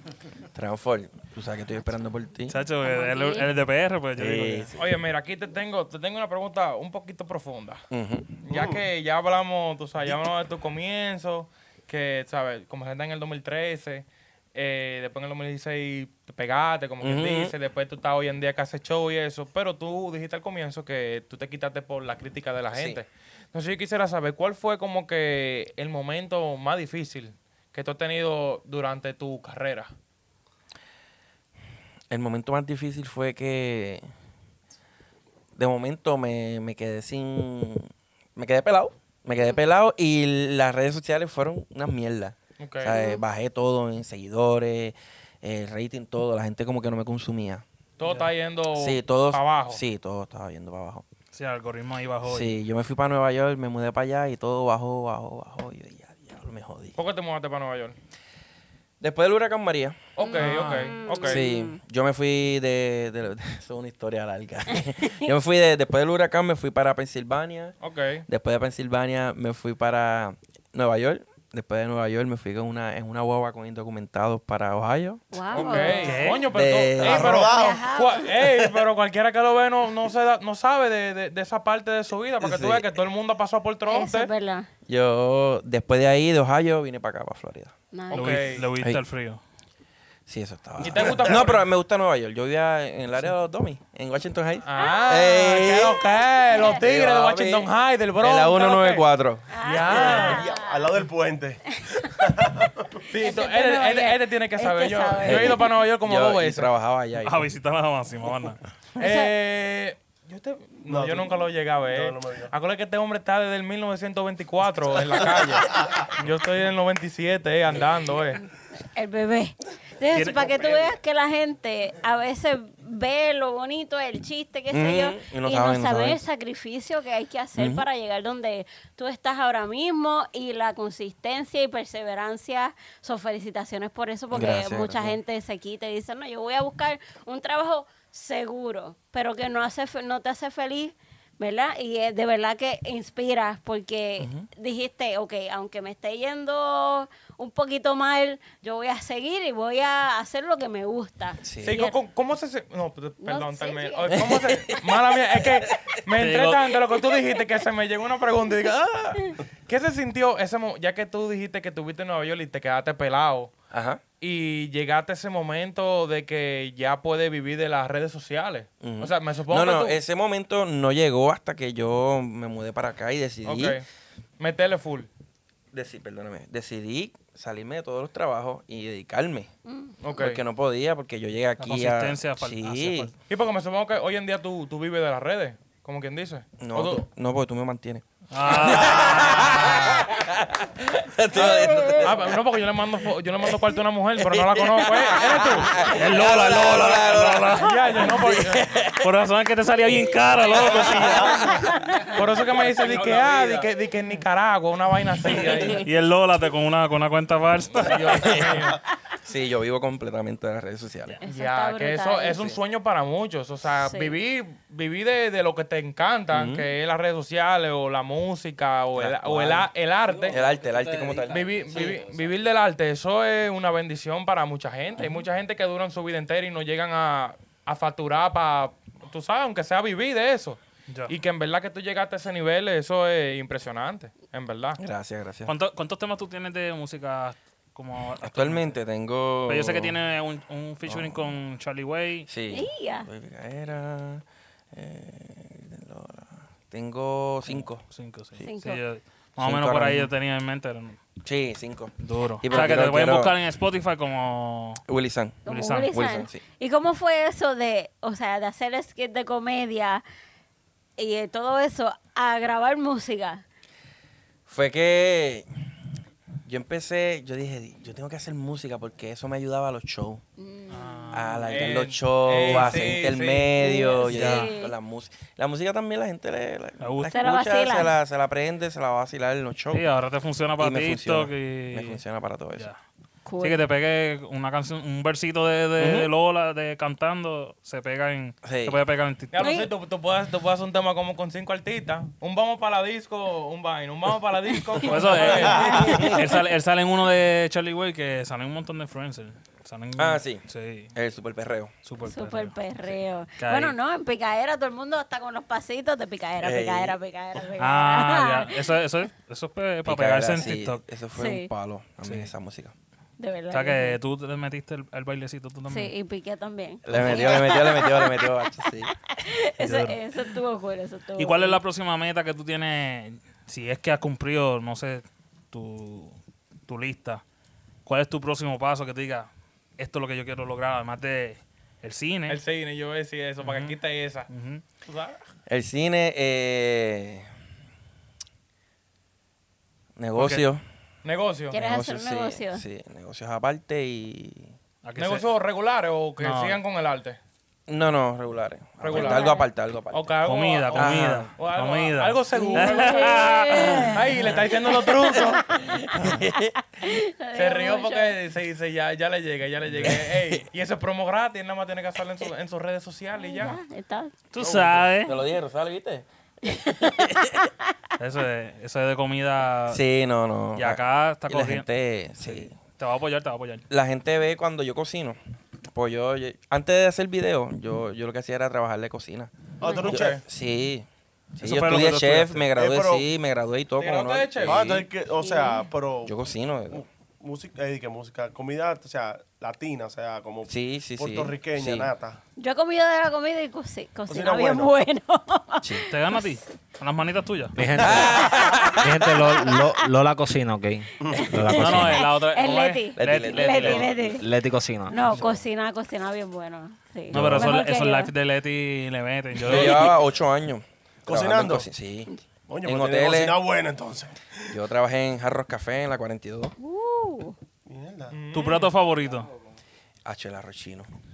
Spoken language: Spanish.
Transform. Tú sabes que estoy esperando por ti. Chacho, el, aquí. el DPR, pues yo digo Sí, que- sí. Oye, mira, aquí te tengo, te tengo una pregunta un poquito profunda. Ujú. Mm. Ya que ya hablamos, tú sabes, ya hablamos de tu comienzo, que, ¿sabes? Comenzaste en el 2013, eh, después en el 2016 te pegaste, como quien Ujú. dice, después tú estás hoy en día que haces show y eso, pero tú dijiste al comienzo que tú te quitaste por la crítica de la Sí. gente. Entonces yo quisiera saber, ¿cuál fue como que el momento más difícil que tú has tenido durante tu carrera? El momento más difícil fue que de momento me, me quedé sin. Me quedé pelado. Me quedé pelado y las redes sociales fueron unas mierdas. Ok. O sea, eh, bajé todo en seguidores, eh, rating, todo. La gente como que no me consumía. Todo está yendo Sí, todos. pa' abajo. Sí, todo estaba yendo para abajo. Sí, el algoritmo ahí bajó. Sí, yo me fui para Nueva York, me mudé para allá y todo bajó, bajó, bajó. Y yo, ya, diablo, me jodí. ¿Por qué te mudaste para Nueva York? Después del huracán María. Ok, Mm. ok, ok. Sí, yo me fui de, de- Eso es una historia larga. yo me fui de... Después del huracán me fui para Pensilvania. Ok. Después de Pensilvania me fui para Nueva York. Después de Nueva York me fui con una, en una guagua con indocumentados para Ohio. Wow. Ok, coño, pero, De- tú- Ah, ey, pero, rodado. cua- ey, pero cualquiera que lo ve no, no, se da- no sabe de, de- de esa parte de su vida, porque Sí. tú ves que todo el ¿eh? mundo ha pasado por Eso es tronte. verdad. Yo, después de ahí, de Ohio, vine para acá, para Florida. Nice. Lo, Ok. vi- lo viste Ahí. al frío. Sí, eso estaba. ¿Y te gusta no, Florida? pero me gusta Nueva York. Yo vivía en el área de los Domi, en Washington Heights. Ah, Ey. ¿qué lo que es? Los tigres de Papi, Washington High, del Bronx. En la ¿qué lo que es? 194. Ya. Ya, al lado del puente. Sí, tú- Este él, es Nueva él- York. él tiene que Este saber. Yo, sabe. yo he ido para Nueva York como Yo- dos y veces. Ah, trabajaba allá. y- A visitar a Ah, la máxima, ¿verdad? Eh, yo te- no, No, yo tú- nunca lo llegué a ver. No, no me digas. Acuérdate que este hombre está desde el 1924 en la calle. yo estoy en el 97 eh, andando, eh. El bebé. De eso, para que tú veas que la gente a veces ve lo bonito, el chiste, qué sé yo, Mm, y no, sabe, el sacrificio que hay que hacer para llegar donde tú estás ahora mismo y la consistencia y perseverancia. Son felicitaciones por eso, porque Gracias, mucha gracias. gente se quita y dice, no, yo voy a buscar un trabajo seguro, pero que no, hace, fe- no te hace feliz. ¿Verdad? Y eh, de verdad que inspiras porque dijiste, ok, aunque me esté yendo un poquito mal, yo voy a seguir y voy a hacer lo que me gusta. Sí. Sí, Y ¿cómo- ¿cómo, cómo se... se- No, p- perdón, sí, Talmel. sí. Oye, ¿Cómo se...? Mala mía, es que me Te entré digo- tanto lo que tú dijiste que se me llegó una pregunta y digo, ah, ¿qué se sintió ese mo- Ya que tú dijiste que tuviste en Nueva York y te quedaste pelado Ajá. y llegaste a ese momento de que ya puedes vivir de las redes sociales. Ujú. O sea, me supongo No, no, que tú... ese momento no llegó hasta que yo me mudé para acá y decidí, Ok, meterle full. deci- perdóname, decidí salirme de todos los trabajos y dedicarme. Mm. Ok. Porque no podía, porque yo llegué aquí a... consistencia fal- hace Sí, falta. Y porque me supongo que hoy en día tú, tú vives de las redes, como quien dice. no, O tú- tú- no, porque tú me mantienes. Ah, no, porque yo le mando, fo- yo le mando cuarto a una mujer, pero no la conozco. ¿eh? ¿Eres tú? Es Lola, Lola, Lola, Lola. Ya, ya, no, por, Por razón es que te salía bien cara, loco. sí. por eso que me dice di que, ah, di que, di que en Nicaragua, una vaina así. ahí. Y el Lola te con una, con una cuenta falsa. Dios mío. Sí, yo vivo completamente en las redes sociales. Eso ya, está que eso brutal. es un sueño para muchos. O sea, Sí. vivir, vivir de, de lo que te encanta, que es las redes sociales o la música o el, o el, a- el arte. El arte, el arte como tal. Vivir, vivir- vivir del arte, eso es una bendición para mucha gente. Hay mucha gente que duran su vida entera y no llegan a, a facturar para, tú sabes, aunque sea vivir de eso. Ya. Y que en verdad que tú llegaste a ese nivel, eso es impresionante, en verdad. Gracias, gracias. ¿Cuánto- ¿Cuántos temas tú tienes de música como Actualmente tengo... Pero yo sé que tiene un, un featuring con Charlie Way. Sí. Ya. Era, eh, Lola. Tengo cinco. Cinco, sí. Cinco. Sí, yo- más o Cinco menos por ahora ahí yo mismo. tenía en mente. Era un- Sí, cinco. duro. Y o sea, que quiero- te pueden quiero- buscar en Spotify como... Willy San. Como Willy San, Willy Willy San. pues, San, sí. ¿Y cómo fue eso de, o sea, de hacer skit de comedia y eh, todo eso a grabar música? Fue que yo empecé, yo dije, yo tengo que hacer música porque eso me ayudaba a los shows. Mm. A Ah, alargar Eh, los shows, eh, a sí, sentir el sí. medio. Sí. yo dije, con la música. La música también la gente le, la, la gusta. Se la escucha, vacila. se la, se la aprende, se la va a vacilar en los shows. Sí, ahora te funciona Oh. y para me TikTok funciona. y... Me funciona para todo eso. Ya. Cool. Sí, que te pegue una canción, un versito de, de- de Lola de cantando, se pega en... Sí. Se puede pegar en Ya TikTok. lo sé, tú, tú puedes, tú puedes hacer un tema como con cinco artistas. Un vamos para la disco, un vaina. Un vamos para la disco. Pues Por eso, eh, él, sale, él sale en uno de Charlie Way que sale un montón de influencers. Salen- Ah, sí. Sí. El super perreo. Super, Super perreo. perreo. Que ahí- Bueno, no, en picadera todo el mundo está con los pasitos de picadera, Ey. picadera, picadera, picadera. Ah, ya. Eso, eso, eso es pe- para Picadera, pegarse en sí, TikTok. Eso fue Sí. un palo también, Sí. esa música. De verdad. O sea que que tú te metiste el, al bailecito tú sí. también. Sí, y piqué también. Le metió, le metió, le metió, le metió. bacho, sí. Eso, eso estuvo cool, eso estuvo ¿Y cuál es cool. la próxima meta que tú tienes? Si es que has cumplido, no sé, tu, tu lista. ¿Cuál es tu próximo paso que te diga, esto es lo que yo quiero lograr, además de el cine? El cine, yo voy a decir eso, para que quite esa. Ujú. ¿Tú sabes? El cine, eh, negocio. Negocio. ¿Quieres hacer un negocios, sí, negocio? Sí, negocios aparte y... ¿A qué se- ¿Negocios regulares o que No. sigan con el arte? No, no, regulares. Aparte, Regulares. algo aparte, algo aparte. Ok, algo- Comida, o- comida, o algo, comida. Algo seguro. Eh. Ay, le está diciendo los trucos. Se rió porque se dice, ya, ya le llegué, ya le llegué. Ey, y ese es promo gratis, nada más tiene que hacerlo en, su- en sus redes sociales y ya. Ya, está. Tú sabes. Te lo dije, Rosario, ¿viste? Eso es, eso es de comida. Sí, no, no. Y acá está Y la corriendo. gente, sí. Te va a apoyar, te va a apoyar. La gente ve cuando yo cocino. Pues yo, yo- antes de hacer video, yo, yo lo que hacía era trabajar de cocina. Ah, tú eres un Yo- chef. Sí. Sí, Eso yo fue lo que estudié tú chef, estudiaste. me gradué, Eh, pero- sí, me gradué y todo. ¿Te como graduaste de no- chef? sí. Ah, entonces que- o sea, pero Yo cocino. mu- música, eh, que música, comida, o sea, latina, o sea, como Sí, sí, sí. puertorriqueña, Sí. nata. Yo he comido de la comida y cosi- cocina Cocina bien bueno. bueno. ¿Te gana a ti? ¿Con las manitas tuyas? Mi gente, mi gente lo, lo- Lola cocina, ¿ok? Lola No, no, es cocina. la otra. Es ¿cómo es? Leti. Leti, Leti, Leti. Leti cocina. No, cocina, cocina bien bueno. Sí. No, pero eso- Mejor esos que eso yo. live de Leti le meten. Yo, Yo llevaba ocho años. trabajando ¿Cocinando? en coci- sí. Coño, en pero tiene hoteles. cocina buena entonces. Yo trabajé en Jarros Café en la 42. Uh, Mierda. Mm. ¿Tu plato favorito? H. el arroz chino.